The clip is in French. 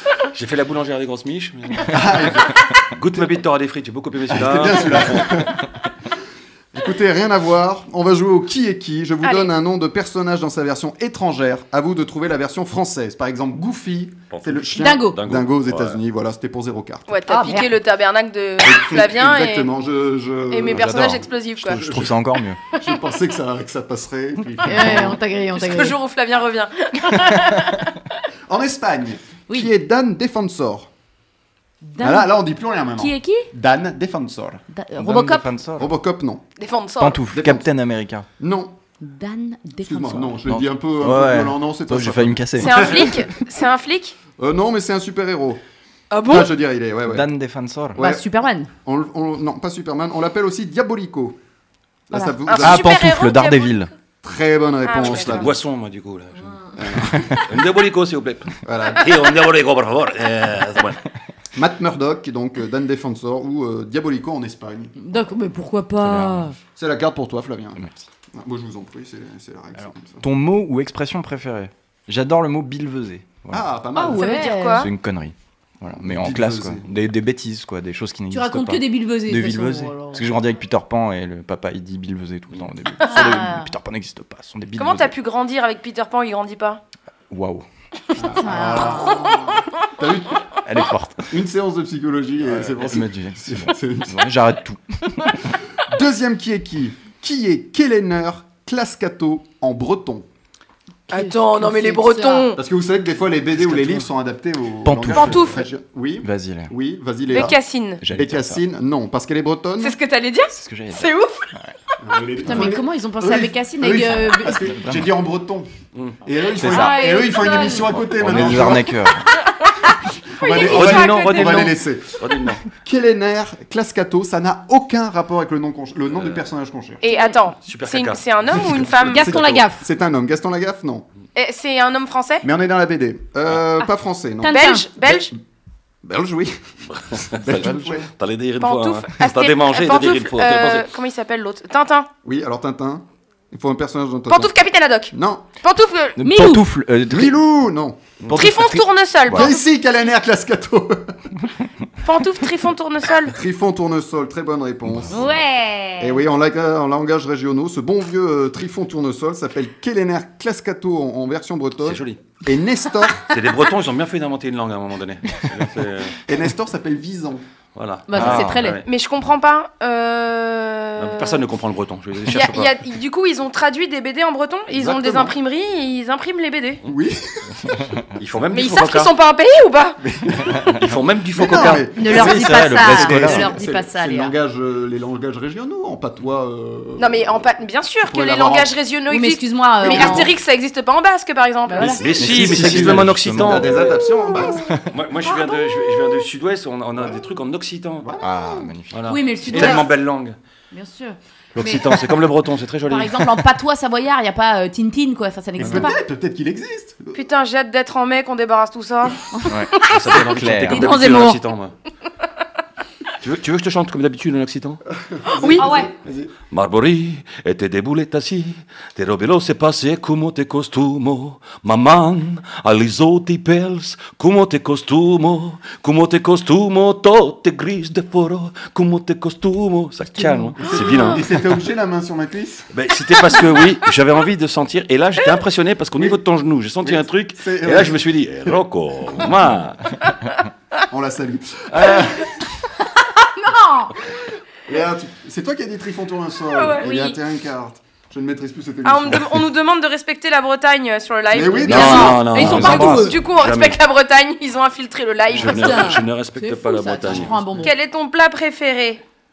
J'ai fait la boulangère des grosses miches. mais- Ah, Goûte ma bite, t'auras des frites. J'ai beaucoup aimé Ah, celui-là. Bien celui-là. Écoutez, rien à voir. On va jouer au qui est qui. Je vous Allez. donne un nom de personnage dans sa version étrangère. À vous de trouver la version française. Par exemple, Goofy, c'est le chien. Dingo. Dingo aux États-Unis. Voilà, c'était pour zéro carte. Ouais, t'as Ah, piqué merde. le tabernacle de Ah, Flavien et, Exactement. Je, je- et mes Euh, j'adore. personnages explosifs, quoi. Je trouve ça encore mieux. je pensais que ça, que ça passerait. Puis- Ouais, Eh, on t'a grillé, on t'a Jusqu'au grillé. jour où Flavien revient. En Espagne, Oui. qui est Dan Defensor. Dingue. Ah Là, là, on dit plus rien maintenant. Qui est qui Dan Defensor. Da- euh, Dan Robocop Defensor. Robocop, non. Défendre ça. Pantoufle, Captain America. Non. Dan Excuse-moi, Defensor. non, je Non. l'ai dit un peu, un Ouais. peu violent. Non, c'est Toi, pas j'ai ça. failli me casser. C'est un flic C'est un flic Euh, non, mais c'est un super-héros. Ah Là, bon je veux dire, il est, ouais, ouais. Dan Defensor. Bah, Ouais. Superman. On l- on- non, pas Superman, on l'appelle aussi Diabolico. Là, Voilà. ça vous, Un ça- Ah, Super héros, Pantoufle, Daredevil. Très bonne Ah, réponse, ouais. C'était là. le boisson, moi, du coup. Là. Euh, un diabolico, s'il vous plaît. Voilà. Et un diabolico, por favor. Euh, c'est bon. Matt Murdock, donc euh, Dan Defensor, ou euh, Diabolico en Espagne. Donc, mais pourquoi pas C'est la carte pour toi, Flavien. Merci. Ah, Moi, je vous en prie, c'est c'est la règle. c'est Alors, comme ça. Ton mot ou expression préférée J'adore le mot bilvesé. Voilà. Ah, pas mal. Ça veut dire quoi C'est une connerie. Voilà. Mais en Bilvesé. classe, quoi. Des, des bêtises, quoi. Des choses qui Tu n'existent pas. racontes que des bilvesés. De toute façon, Villevesé. alors. Parce que je grandis avec Peter Pan et le papa il dit Villevesé tout le temps au début. Ah. Sur le- Peter Pan n'existe pas, ce sont des Villevesé. Comment t'as pu grandir avec Peter Pan Il grandit pas. Waouh, Oh Ah. T'as vu elle est forte. une séance de psychologie et c'est bon. Elle me dit, c'est bon, c'est- c'est bon, J'arrête tout. Deuxième qui est qui Qui est Kellener Clascato en breton Attends, non mais les c'est Bretons Parce que vous savez que des fois les BD ou les livres sont adaptés au Pantoufle. langage- Pantoufle. Oui, Vas-y, là. oui, vas-y Léa. Bécassine. J'allais dire ça. Bécassine, non, parce qu'elle est bretonne. C'est ce que t'allais dire C'est ce que j'allais dire. C'est ouf Putain, mais comment ils ont pensé Ah, Oui. Ah à Bécassine Oui. et euh, Parce que j'ai dit en breton. Mm. Et eux, ils font, C'est une- ça. et eux, ils font Ah, une émission à côté On maintenant. est des arnaqueurs. On va les, on Ils sont va à les- côté. on va non. les laisser. Redis le nom. Kellener, Clascato, ça n'a aucun rapport avec le nom, qu'on ch- le nom Euh. du personnage qu'on cherche. Et attends, Super c'est une- caca. c'est un homme ou une femme Gaston Lagaffe. C'est un homme. Gaston Lagaffe, non. Eh, C'est un homme français Mais on est dans la BD. Ah. Euh, Pas français, non. Tintin. Belge Belge Belge, oui. Belge, ouais. T'allais dire une fois. Pantoufle Ah, hein. T'as Asté- démangé, t'as dit une Pantoufle fois. t'as euh, dépensé. Comment il s'appelle l'autre Tintin Oui, alors Tintin. Il faut un personnage dans Tintin. Pantoufle Capitaine Haddock Non. Pantoufle euh, Milou. Pantoufle. euh, tri- Milou, non. pantoufle- Trifon tri- Tournesol Mais si, Kellener, Clascato. Pantoufle Trifon Tournesol Trifon Tournesol, très bonne réponse. Ouais. Et oui, en, laga- en langage régionaux, ce bon vieux euh, Trifon Tournesol s'appelle Kellener Clascato en, en version bretonne. C'est joli. Et Nestor, C'est des Bretons, ils ont bien fait d'inventer une langue à un moment donné. C'est- euh, et Nestor s'appelle Visan. Voilà. Bah, ça, Ah, c'est très laid. ouais. Mais je comprends pas. Euh... Personne ne comprend le breton. Je je Y a- cherche y a- pas. du coup, ils ont traduit des BD en breton, ils ont des Exactement. imprimeries, et ils impriment les BD. Oui. Ils font même Mais du ils faux savent qu'ils coca. sont pas un pays ou pas Ils font même du faux Mais non, coca. mais- Ne leur Oui, dis c'est pas vrai, le ça. Brescola. Ne leur c'est- dis pas c'est ça, le Léa. langage, euh, les langages régionaux, en patois. euh, Non mais en pa- bien sûr que pouvez les l'avoir en- langages régionaux Oui, mais existent. excuse-moi. euh, Mais en- Astérix, ça existe pas en basque, par exemple. Bah voilà. Mais si, mais ça si, si, existe même en occitan. justement. T'as des adaptions en base. Moi, moi, je, viens de, je, je viens du sud-ouest, on, on a des trucs en occitan. Ah, magnifique. Voilà. Oui, mais le C'est sud-ouest. tellement belle langue. Bien sûr. L'occitan, c'est comme le breton, c'est très joli. Par exemple, en patois savoyard, il n'y a pas euh, Tintine, quoi. Enfin, ça n'existe pas. Peut-être, peut-être qu'il existe. Putain, j'ai hâte d'être en mai qu'on débarrasse tout ça. Ah, ça fait envie de chanter Claire. comme Et dans d'habitude en Zemmour. occitan, moi. Tu veux, tu veux que je te chante comme d'habitude en occitan Oui. Ah ouais. Vas-y. Marbury était déboulé assis, te robelo se passe como te costumo, maman, alisou te pels, como te costumo, como te costumo, tout est gris de foro, como te costumo. Ça calme, hein. c'est bien. hein. Et c'était obligé la main sur ma cuisse. Ben, c'était parce que oui, j'avais envie de sentir. Et là, j'étais impressionné parce qu'au niveau de ton genou, j'ai senti un truc. C'est- Et là, je me suis dit, eh, Rocco, ma. On la salue. Euh. Non. Léa, tu- c'est toi qui as dit Trifon Tournesol. Ah ouais. Eh bien, Oui. t'es une carte. Je ne maîtrise plus cette émission. Ah, on, me dem- on nous demande de respecter la Bretagne euh, sur le live. Mais oui, bien Non, sûr. non, non, Et ils non, sont je partout, l'embrasse. eux. Du coup, on Jamais. respecte la Bretagne, ils ont infiltré le Je live. ne, je ne respecte C'est pas fou, la ça. Attends, Bretagne. Je prends un bonbon. Quel est ton plat préféré